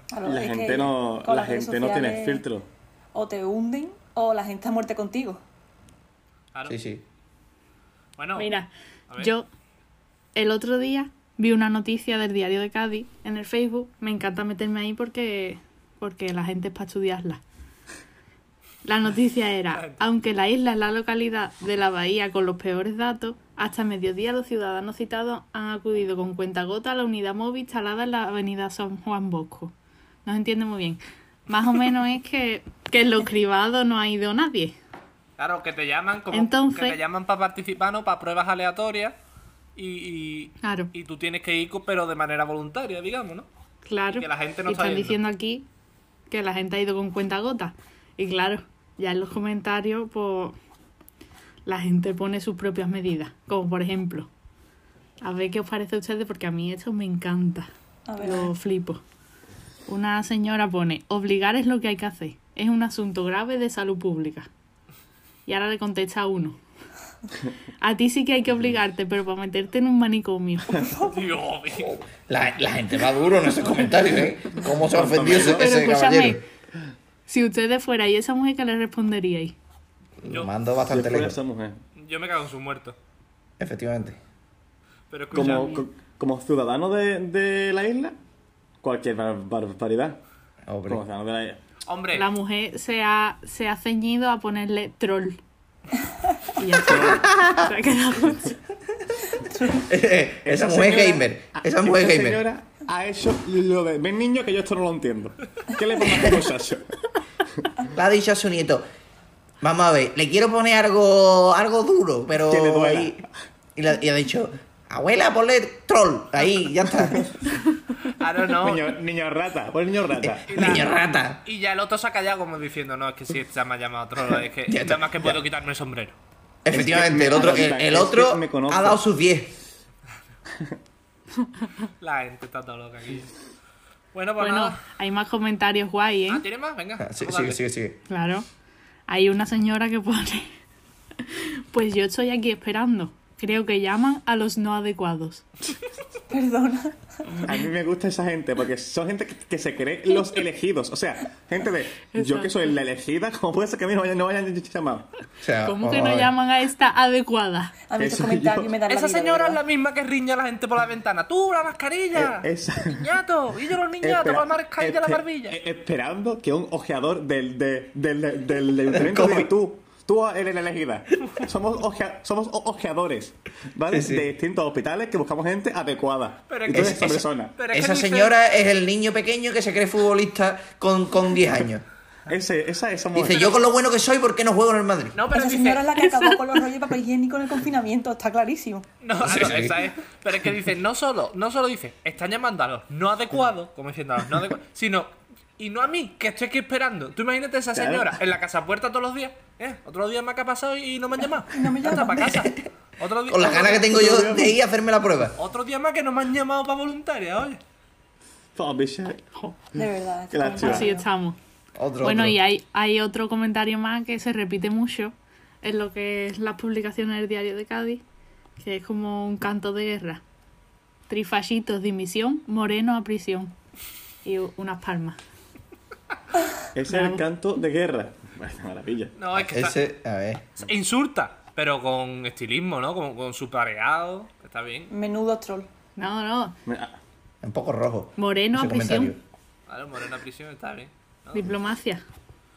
Claro, La es gente, que no, con la las redes gente no tiene sociales filtro. O te hunden o la gente a muerte contigo. Claro. Sí, sí. Bueno, Mira, A ver. yo el otro día vi una noticia del diario de Cádiz en el Facebook. Me encanta meterme ahí porque, porque la gente es para estudiarla. La noticia era, aunque la isla es la localidad de la bahía con los peores datos, hasta mediodía los ciudadanos citados han acudido con cuentagota a la unidad móvil instalada en la avenida San Juan Bosco. No se entiende muy bien. Más o menos es que, que en los cribados no ha ido nadie. claro, que te llaman como Entonces- que te llaman para participar, ¿no? Para pruebas aleatorias y, y, Claro. y tú tienes que ir, pero de manera voluntaria, digamos, ¿no? Claro. Y que la gente no y está están yendo. diciendo aquí que la gente ha ido con cuenta gota. Y claro, ya en los comentarios, pues la gente pone sus propias medidas. Como por ejemplo, a ver qué os parece a ustedes, porque a mí esto me encanta. A ver. Lo flipo. Una señora pone, obligar es lo que hay que hacer. Es un asunto grave de salud pública. Y ahora le contesta uno. A ti sí que hay que obligarte, pero para meterte en un manicomio. Dios mío. La, la gente va duro en esos comentarios, ¿eh? ¿Cómo se ha ofendido ese, Pero ese escúchame, caballero? si ustedes fuerais esa mujer, ¿qué le responderíais? Yo- Lo mando Yo bastante fuera lejos. esa mujer. Yo me cago en sus muertos. Efectivamente. Pero escucha, Como, co- como ciudadano de, de la isla, cualquier bar- barbaridad. Hombre. Como ciudadano de la isla. hombre, La mujer se ha, se ha ceñido a ponerle troll. Y ya está. Se ha quedado- Esa mujer señora- gamer. Esa mujer Esta gamer. señora ha hecho lo de. Ven, niño, que yo esto no lo entiendo. ¿Qué le pongo a este muchacho? Le ha dicho a su nieto, vamos a ver, le quiero poner algo, algo duro, pero... Que le duela. ahí-". Y, le- y ha dicho, abuela, ponle troll. Ahí, ya está. I don't know. Niño, niño rata, pon niño rata. Niño rata. Y ya el otro se ha callado como diciendo, no, es que sí, se me ha llamado otro, es que Ya está, nada más que puedo quitarme el sombrero. Efectivamente, el otro, el, el Es que otro me conozco. ha dado sus 10. La gente está toda loca aquí. Bueno, pues Bueno, nada. hay más comentarios guay, ¿eh? Ah, ¿tiene más? Venga. Ah, sí, vamos a sigue, darle. sigue, sigue. Claro. Hay una señora que pone. Pues yo estoy aquí esperando. Creo que llaman a los no adecuados. Perdona. A mí me gusta esa gente porque son gente que, que se cree los elegidos. O sea, gente de. Yo que soy la elegida, ¿cómo puede ser que a mí no vayan no vayan a llamar? O sea, ¿Cómo que vamos no a ver. llaman a esta adecuada? A mí estos Eso comentarios yo- me dan la Esa vida, señora de es la misma que riña a la gente por la ventana. ¡Tú, la mascarilla! Eh, esa- ¡Niñato! ¡Y yo los niñatos Espera- para marcar de la espe- barbilla! eh, Esperando que un ojeador del, de- del, del, del, ayuntamiento COVID. diga, tú, tú eres la elegida. Somos, ojea- somos o- ojeadores, ¿vale? Sí, sí. De distintos hospitales que buscamos gente adecuada. Pero es y tú que eres es- esa es- persona. Pero es que Esa dice- señora es el niño pequeño que se cree futbolista con, con 10 años. Ese, esa es esa mujer. Dice, yo con lo bueno que soy, ¿por qué no juego en el Madrid? No, verdad. pero Esa dice... señora es la que acabó con los rollos de papel higiénico en el confinamiento, está clarísimo. No, Sí, no, sí. esa es. Pero es que dice, no solo, no solo dice, están llamando a los no adecuados, como diciendo a los no adecuados, sino, y no a mí, que estoy aquí esperando. Tú imagínate a esa Claro. señora en la casa puerta todos los días. Eh, otro día más que ha pasado y no me han llamado. no me Ya está, llaman. para casa. Otro día, Con la otro gana que día- tengo yo de ir a hacerme la prueba. Otro día más que no me han llamado para voluntaria, oye. Oh, bicha. Jo, De verdad. estos Qué lástima. Así comentarios. estamos. Otro, Bueno, otro. y hay, hay otro comentario más que se repite mucho en lo que es las publicaciones del diario de Cádiz, que es como un canto de guerra. Trifallitos, dimisión, moreno a prisión. Y u- unas palmas. Ese es el canto de guerra. Bueno, maravilla. No, es que está- Ese, a ver. insulta, pero con estilismo, ¿no? Con, con su pareado, está bien. Menudo troll. No, no, Mira, Un poco rojo. Moreno ese a prisión. comentario. Claro, Morena Prisión está bien. ¿no? diplomacia.